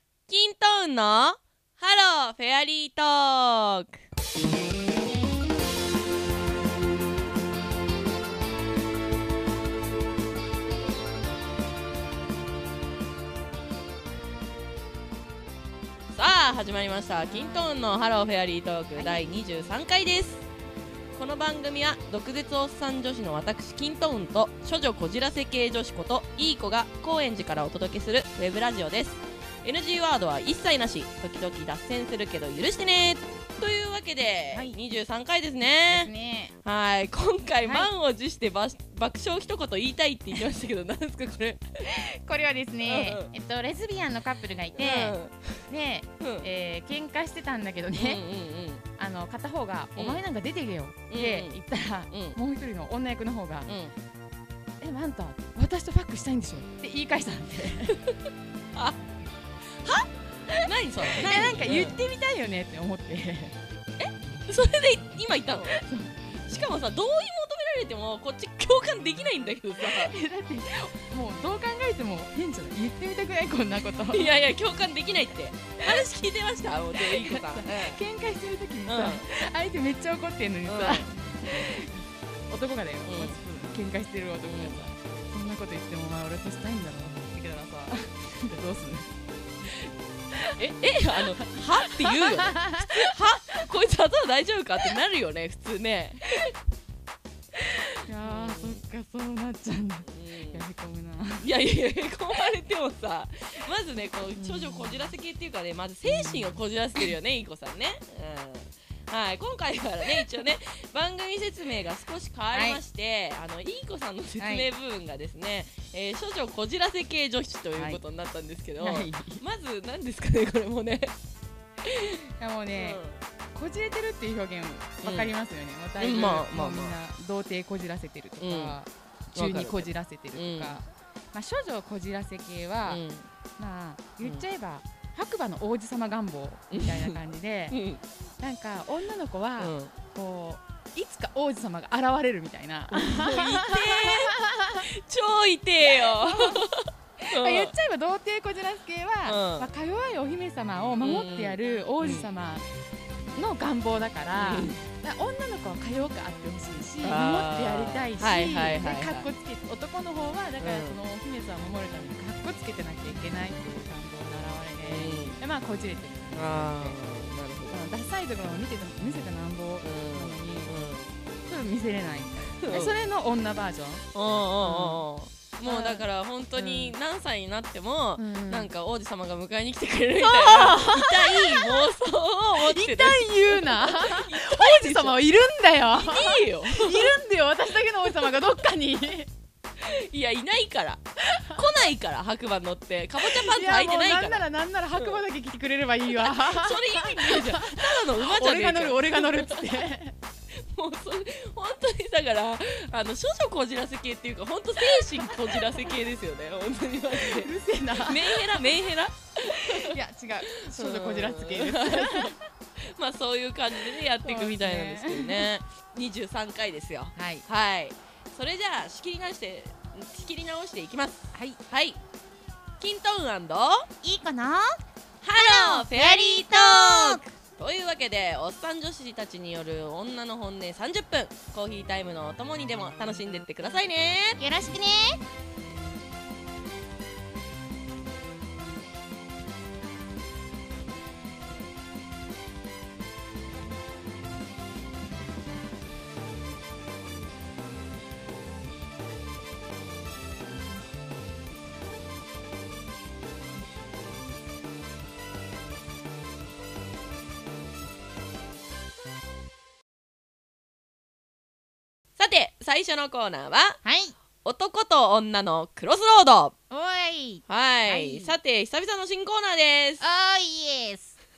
キントーンのハローフェアリートークさあ始まりましたキントーンのハローフェアリートーク、第23回ですこの番組は毒舌おっさん女子の私キントーンと処女こじらせ系女子こといい子が高円寺からお届けするウェブラジオです NG ワードは一切なし時々脱線するけど許してねというわけで、はい23回ですですねねはい今回、はい満を持してばし爆笑一言言いたいって言ってましたけど何ですかこれ、これはですね、うんうんえっとレズビアンのカップルがいて、で、うんうんえー喧嘩してたんだけどね、あの片方が、うんお前なんか出てけよ」ってうん言ったら、うんうんうんもう一人の女役の方が「うんえあんた私とファックしたいんでしょ」って言い返したんで何それいやなんか言っうてみたいよねって思 ってんそれで今言ったのしかもさ同意求められてもこっち共感できないんだけどさだってもうどう考えても変じゃない言ってみたくないこんなこといやいや共感できないって話聞いてましたもうでいい子さん、う喧嘩してる時にさ、うん相手めっちゃ怒ってんのにさ、ん男がだよ、うんまあ喧嘩してる男がさ、そんなこと言ってもお前俺としたいんだろうなって言ってたらさ どうするええあの「は?」って言うよねはこいつ頭大丈夫かってなるよね普通ね、いやーそっかそうなっちゃうんだいやへこむな、いやいやいやへこまれてもさまずねこう少女こじらせ系っていうかねまず精神をこじらせてるよねいい子さんね、うん、はい今回からね一応ね番組説明が少し変わりまして、あのいい子さんの説明部分がですね、えー少女こじらせ系女子ということになったんですけど、はいいまず何ですかねこれもね、やもうね、こじれてるっていう表現わかりますよね、まあだいぶ、うんまあまあまあもうみんな童貞こじらせてるとか、うん中二こじらせてるとか、うんまあ少女こじらせ系は、うんまあ言っちゃえば、白馬の王子様願望みたいな感じでう、んなんか女の子うは、んこういつか王子様が現れるみたいな、あもう痛え超痛えようん言っちゃえば童貞こじらす系は、うんまあ、か弱いお姫様を守ってやる王子様の願望だから,、うん女の子はか弱くあってほしいし守ってあーやりたいし、はいはいはいはいでかっこつけて男の方はだからうんそのお姫様を守るためにかっこつけてなきゃいけないっていう願望の表れで,、うでまあこじれてる、あーなるうん、ダサいところを見てても見せたなんぼほどなのにうんちょっと見せれないみたいなうんそれの女バージョン。うんうんうんうんもうだから本当に何歳になっても、うんなんか王子様が迎えに来てくれるみたいな痛い妄想を持って痛るい言うな王子様はいるんだよいいよいるんだよ私だけの王子様がどっかにいやいないから来ないから白馬乗ってかぼちゃパンツ履いてもうないなかんなららなんなら白馬だけ来てくれればいいわそれ意味ないじゃんただの馬じゃね 俺えかが乗る俺が乗るっつって もうそれ本当にだからあの少女こじらせ系っていうか本当精神こじらせ系ですよね本当にマジでうるせえなメンヘラメンヘラいや違う少女こじらす系ですうんまあそういう感じでねやっていくみたいなんですけどね23回ですよはいはいそれじゃあ仕切り直して仕切り直していきますはいはいキントーンハいいかなローフェアリートークというわけでおっさん女子たちによる女の本音30分コーヒータイムのお供にでも楽しんでってくださいねよろしくねさて最初のコーナーははい男と女のクロスロードおいはい、はいさて久々の新コーナーですおいイエス